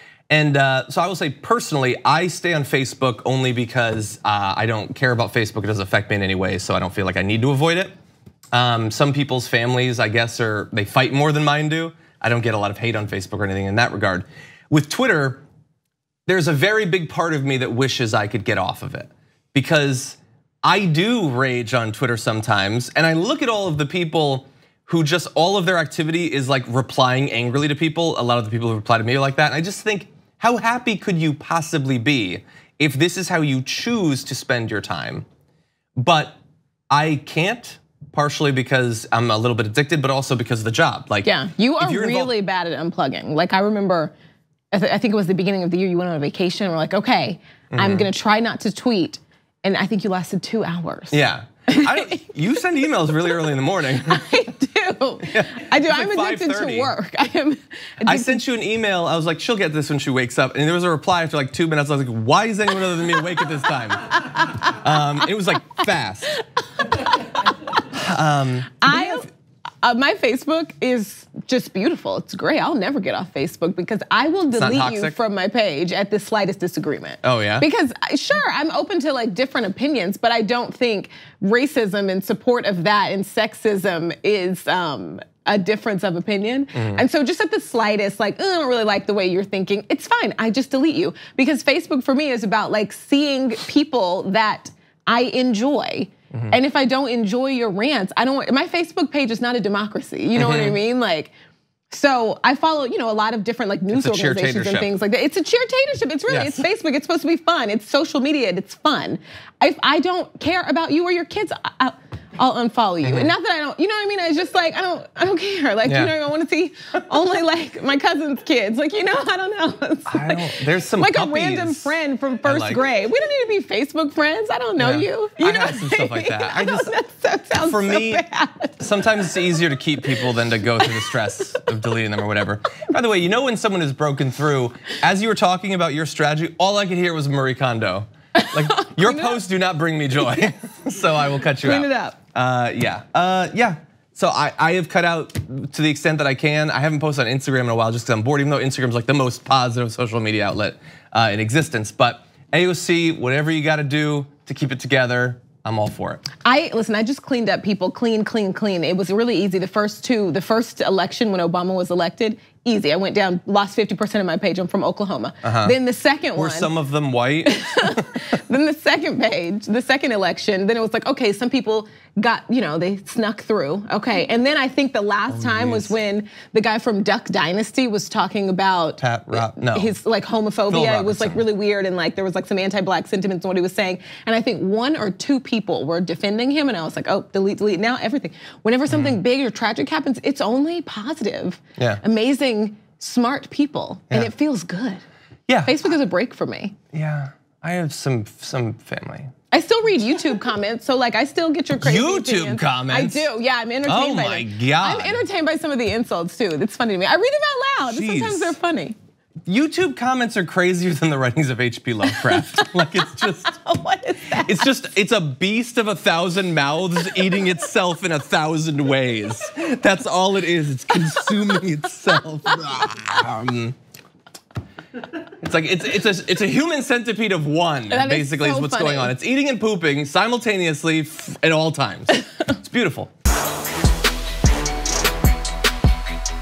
And uh, so I will say personally, I stay on Facebook only because uh, I don't care about Facebook. It doesn't affect me in any way, so I don't feel like I need to avoid it. Um, some people's families, I guess, are they fight more than mine do. I don't get a lot of hate on Facebook or anything in that regard. With Twitter, there's a very big part of me that wishes I could get off of it because I do rage on Twitter sometimes, and I look at all of the people who just all of their activity is like replying angrily to people. A lot of the people who reply to me are like that, and I just think how happy could you possibly be if this is how you choose to spend your time? But I can't partially because I'm a little bit addicted, but also because of the job. Like, yeah, you are really bad at unplugging. Like, I remember, I think it was the beginning of the year. You went on a vacation. and We're like, okay, mm-hmm. I'm gonna try not to tweet, and I think you lasted two hours. Yeah, you send emails really early in the morning. I. I do. I'm addicted to work. I am. I sent you an email. I was like, she'll get this when she wakes up. And there was a reply after like two minutes. I was like, why is anyone other than me awake at this time? Um, it was like fast. Um, I uh, my Facebook is just beautiful. It's great. I'll never get off Facebook because I will delete you from my page at the slightest disagreement. Oh yeah. Because sure, I'm open to like different opinions, but I don't think racism and support of that and sexism is um, a difference of opinion. Mm-hmm. And so just at the slightest, like, oh, I don't really like the way you're thinking, it's fine. I just delete you. Because Facebook for me is about like seeing people that I enjoy Mm-hmm. And if I don't enjoy your rants, I don't. My Facebook page is not a democracy. You know mm-hmm. what I mm-hmm. mean? Like. So I follow, you know, a lot of different like news organizations and things like that. It's a cheertatorship. It's really, yes. it's Facebook. It's supposed to be fun. It's social media. It's fun. If I don't care about you or your kids, I, I'll unfollow you. And not that I don't, you know what I mean? It's just like I don't, I don't care. Like Yeah. you know, I want to see only like my cousin's kids. Like you know, I don't know. It's I like- don't- there's some like a random friend from first like. grade. We don't need to be Facebook friends. I don't know Yeah. you. You I know some stuff like that. I I just- that, sounds for so me, bad. sometimes it's easier to keep people than to go through the stress of deleting them or whatever. By the way, you know when someone is broken through, as you were talking about your strategy, all I could hear was Marie Kondo. Like your Clean it up. posts do not bring me joy, so I will cut you Clean out. Clean it up. Uh, yeah, uh, yeah. So I, I have cut out to the extent that I can. I haven't posted on Instagram in a while just because I'm bored, even though Instagram's like the most positive social media outlet uh, in existence. But AOC, whatever you got to do to keep it together, I'm all for it. I listen. I just cleaned up people, clean, clean, clean. It was really easy. The first two, the first election when Obama was elected, easy. I went down, lost 50% of my page. I'm from Oklahoma. Uh-huh. Then the second. Were one, some of them white? then the second page, the second election, then it was like, okay, some people got, you know, they snuck through. Okay. And then I think the last oh, time was when the guy from Duck Dynasty was talking about Pat Rob- no. his like homophobia. It was like really weird and like there was like some anti-black sentiments in what he was saying. And I think one or two people were defending him and I was like, oh, delete, delete. Now everything. Whenever mm. something big or tragic happens, it's only positive. Yeah. Amazing, smart people. And it feels good. Yeah. Facebook is a break for me. Yeah. I have some some family. I still read YouTube comments, so like I still get your crazy YouTube opinions. comments? I do. Yeah, I'm entertained Oh by my them. God. I'm entertained by some of the insults too. It's funny to me. I read them out loud. Sometimes they're funny. YouTube comments are crazier than the writings of H.P. Lovecraft. like it's just what is that? it's just it's a beast of a thousand mouths eating itself in a thousand ways. That's all it is. It's consuming itself. Um, it's like it's it's a it's a human centipede of one. That is basically, is so what's funny. going on. It's eating and pooping simultaneously at all times. It's beautiful.